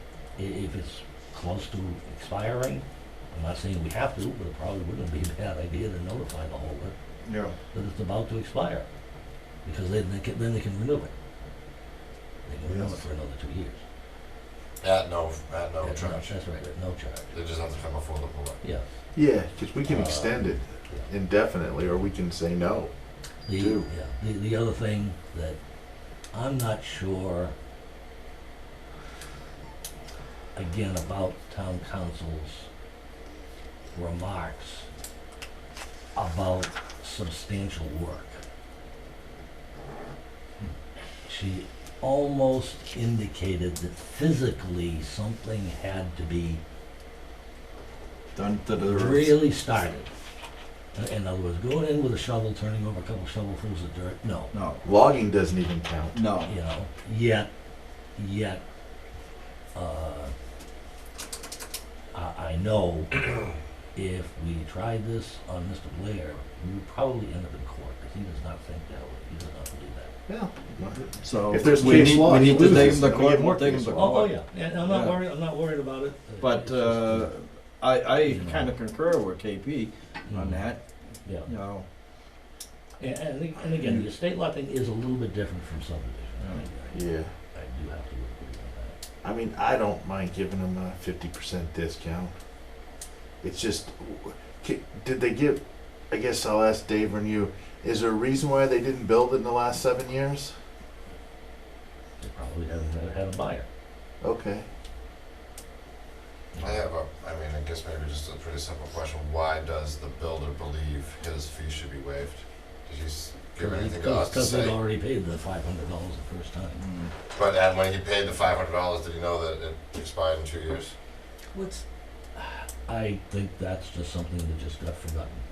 i- if it's close to expiring, I'm not saying we have to, but it probably wouldn't be a bad idea to notify the holder No. that it's about to expire. Because then they can, then they can renew it. They can renew it Yes. for another two years. At no, at no At charge. That's right, at no charge, They just have to come before the board. yeah. Yeah, because we can Uh, extend it yeah. indefinitely, or we can say no. The, Do. yeah, the, the other thing that I'm not sure, again, about town council's remarks about substantial work. She almost indicated that physically something had to be Done to the roof. really started. In- In other words, going in with a shovel, turning over a couple shovelfuls of dirt, no. No, Logging doesn't even count. no. you know, yet, yet, uh, I, I know if we tried this on Mr. Blair, we would probably end up in court, because he does not think that way, he does not believe that. Yeah. So If there's we case need, law, we he need to take loses, him to then we court. get more we'll take him case to law. Oh, oh, court. yeah, and I'm not Yeah. worried, I'm not worried about it. Uh, But it's just, uh, I, I You know. kind of concur with KP on mm, that. Yeah, You know, and, and ag- and again, the estate lot thing is a little bit different from subdivision, I, Yeah. I- I do have to agree with I mean, I don't mind giving them a fifty percent discount. It's just, w- ki- did they give? I guess I'll ask Dave and you. Is there a reason why they didn't build it in the last seven years? that, they probably haven't uh, had a buyer. Okay. I have a, I mean, I guess maybe just a pretty simple question. Why does the builder believe his fee should be waived? Did he s- give anything to us to Because they'd say? already paid the five hundred dollars the first time. mm, But and when he paid the five hundred dollars, did he know that it expired in two years? What's I think that's just something that just got forgotten.